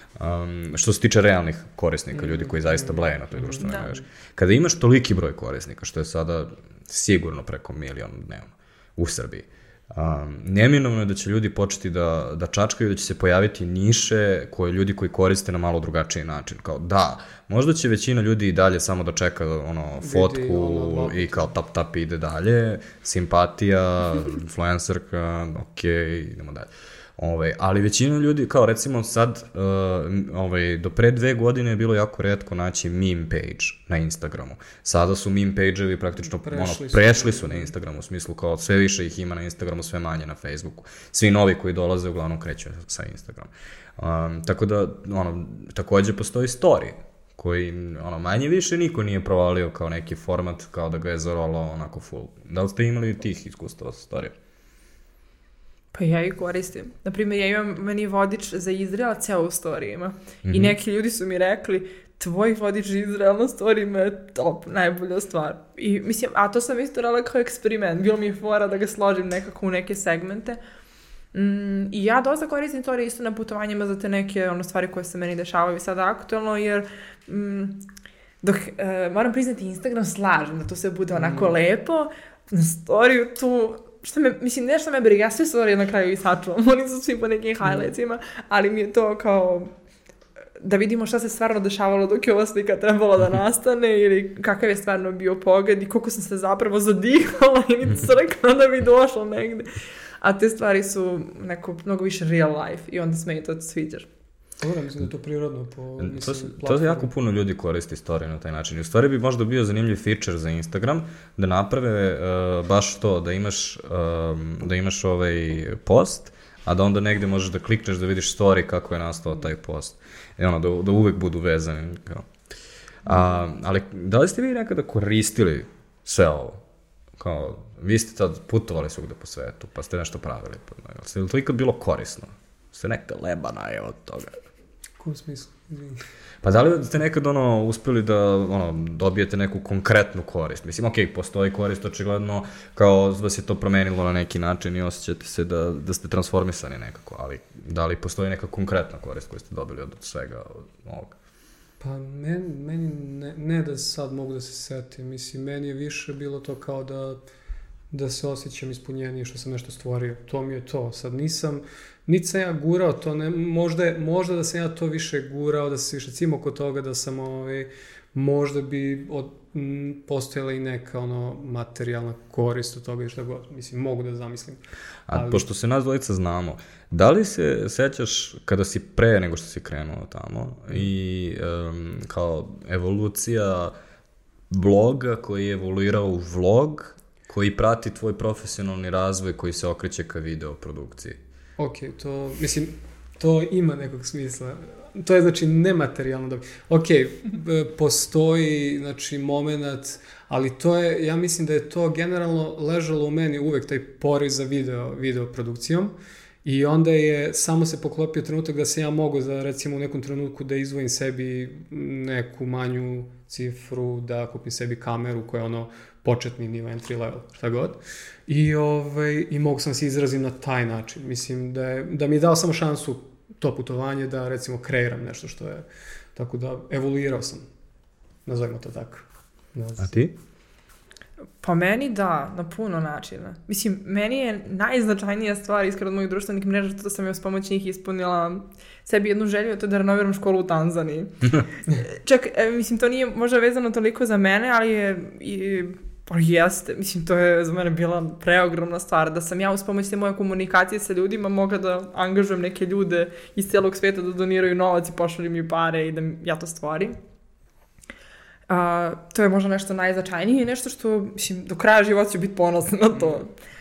Um, što se tiče realnih korisnika, ljudi koji zaista bleje na toj društvenoj da. mreži. Kada imaš toliki broj korisnika, što je sada sigurno preko milion dnevno u Srbiji, Um, neminovno je da će ljudi početi da, da čačkaju, da će se pojaviti niše koje ljudi koji koriste na malo drugačiji način. Kao, da, možda će većina ljudi i dalje samo da čeka ono, fotku Vidi, ono, i kao tap tap ide dalje, simpatija, influencerka, ok, idemo dalje. Ovaj, ali većina ljudi, kao recimo sad, uh, ovaj, do pre dve godine je bilo jako redko naći meme page na Instagramu. Sada su meme page-evi praktično prešli, ono, su, prešli su na Instagramu, u smislu kao sve više ih ima na Instagramu, sve manje na Facebooku. Svi novi koji dolaze uglavnom kreću sa Instagram. Um, tako da, ono, takođe postoji story koji, ono, manje više niko nije provalio kao neki format, kao da ga je zarolao onako full. Da li ste imali tih iskustava sa storijom? Pa ja ih koristim. Naprimjer, ja imam meni vodič za Izrael ceo u storijima. Mm -hmm. I mhm. neki ljudi su mi rekli, tvoj vodič za Izrael na storijima je top, najbolja stvar. I mislim, a to sam isto radila kao eksperiment. Bilo mi je fora da ga složim nekako u neke segmente. Mm, I ja dosta koristim to isto na putovanjima za te neke ono, stvari koje se meni dešavaju sada aktualno, jer mm, dok, uh, moram priznati, Instagram slažem da to sve bude onako mm. lepo, na storiju tu što me, mislim, nešto me briga, ja sve stvari na kraju i sačuvam, oni su svi po nekim highlightsima, ali mi je to kao da vidimo šta se stvarno dešavalo dok je ova slika trebala da nastane ili kakav je stvarno bio pogled i koliko sam se zapravo zadihala i crkla da bi došla negde. A te stvari su neko mnogo više real life i onda se meni to sviđaš. Dobro, mislim da je to prirodno po mislim, to, to jako puno ljudi koristi storije na taj način. I u stvari bi možda bio zanimljiv feature za Instagram da naprave uh, baš to, da imaš, um, da imaš ovaj post, a da onda negde možeš da klikneš da vidiš story kako je nastao taj post. I ono, da, da uvek budu vezani. Kao. A, ali da li ste vi nekada koristili sve ovo? Kao, vi ste tad putovali svugde po svetu, pa ste nešto pravili. Pa, ste li to ikad bilo korisno? Ste neka lebana je od toga kom smislu? Izvini. Pa da li ste nekad ono, uspeli da ono, dobijete neku konkretnu korist? Mislim, ok, postoji korist očigledno, kao vas je to promenilo na neki način i osjećate se da, da ste transformisani nekako, ali da li postoji neka konkretna korist koju ste dobili od svega ovoga? Pa meni, meni ne, ne da sad mogu da se setim, mislim, meni je više bilo to kao da da se osjećam ispunjenije što sam nešto stvorio. To mi je to. Sad nisam, niti sam ja gurao to, ne, možda, je, možda da sam ja to više gurao, da se više cimo oko toga, da sam ovaj, možda bi od, m, postojala i neka ono materijalna korist od toga i šta god. Mislim, mogu da zamislim. Ali... A pošto se nas dvojica znamo, da li se sećaš kada si pre nego što si krenuo tamo i um, kao evolucija bloga koji je evoluirao u vlog koji prati tvoj profesionalni razvoj koji se okreće ka video produkciji? Ok, to, mislim, to ima nekog smisla. To je, znači, nematerijalno dobro. Ok, postoji, znači, moment, ali to je, ja mislim da je to generalno ležalo u meni uvek taj poriv za video, video produkcijom. I onda je samo se poklopio trenutak da se ja mogu za recimo u nekom trenutku da izvojim sebi neku manju cifru, da kupim sebi kameru koja ono početni nivo, entry level, šta god. I, ovaj, i mogu sam se izrazim na taj način. Mislim da, je, da mi je dao samo šansu to putovanje da recimo kreiram nešto što je, tako da evoluirao sam, nazovimo to tako. Da, A ti? Pa meni da, na puno načina. Mislim, meni je najznačajnija stvar iskreno od mojih društvenih mreža to da sam ja s pomoć njih ispunila sebi jednu želju, a to je da renoviram školu u Tanzaniji. Čak, e, mislim, to nije možda vezano toliko za mene, ali je i Pa jeste, mislim, to je za mene bila preogromna stvar, da sam ja uz pomoć te moje komunikacije sa ljudima mogla da angažujem neke ljude iz celog sveta da doniraju novac i pošalju mi pare i da ja to stvorim. A, to je možda nešto najznačajnije i nešto što, mislim, do kraja života ću biti ponosna na to.